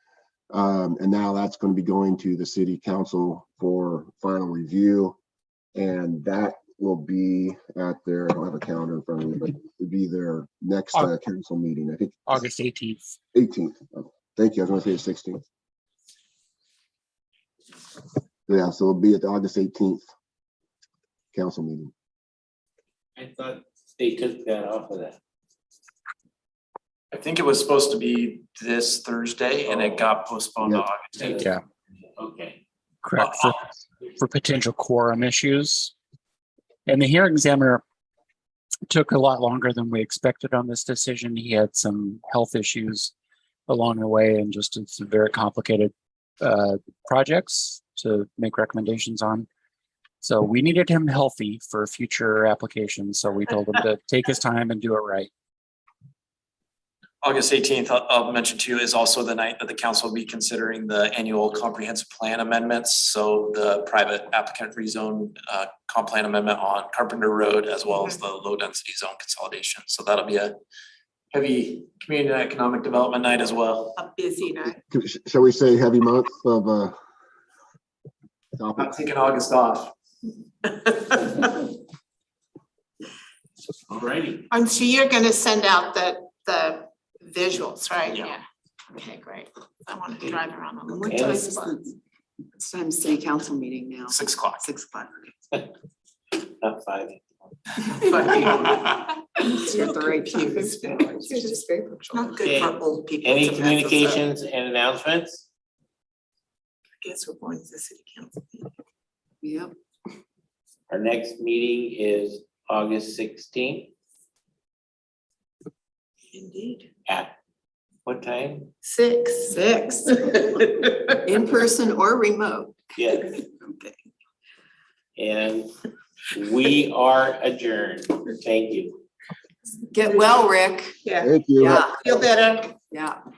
Um, and now that's going to be going to the city council for final review. And that will be at their, I don't have a calendar in front of me, but it'll be their next uh, council meeting, I think August eighteenth. eighteenth. Oh, Thank you, I was gonna say the sixteenth. Yeah, so it'll be at the August eighteenth council meeting. I thought they took that off of that. I think it was supposed to be this Thursday and it got postponed to Yeah. August. Yeah. Okay. Correct, for, for potential quorum issues. And the hearing examiner took a lot longer than we expected on this decision. He had some health issues along the way and just did some very complicated uh, projects to make recommendations on. So we needed him healthy for future applications, so we told him to take his time and do it right. August eighteenth, I'll, I'll mention to you is also the night that the council will be considering the annual comprehensive plan amendments. So the private applicant rezone, uh, comp plan amendment on Carpenter Road as well as the low density zone consolidation. So that'll be a heavy community and economic development night as well. a busy night. Could- sh- Shall we say heavy month of, uh, I'm topics? taking August off. Alrighty, I'm sure you're gonna send out the, the visuals, right? Yeah. Okay, great. I want to drive around and look What Okay. at time the is spots. the, it's time city council meeting now, Six o'clock. six o'clock. not five. You're at the right pew. Not Okay. good for old people. Any to mess this up. communications and announcements? I Guess we're going to the city council. Yep, Our next meeting is August sixteenth Indeed. at what time? Six. six, in person or remote. Yes, Okay. and we are adjourned. Thank you. Get well, Rick. Yeah. Thank you. Yeah, Feel better. yeah.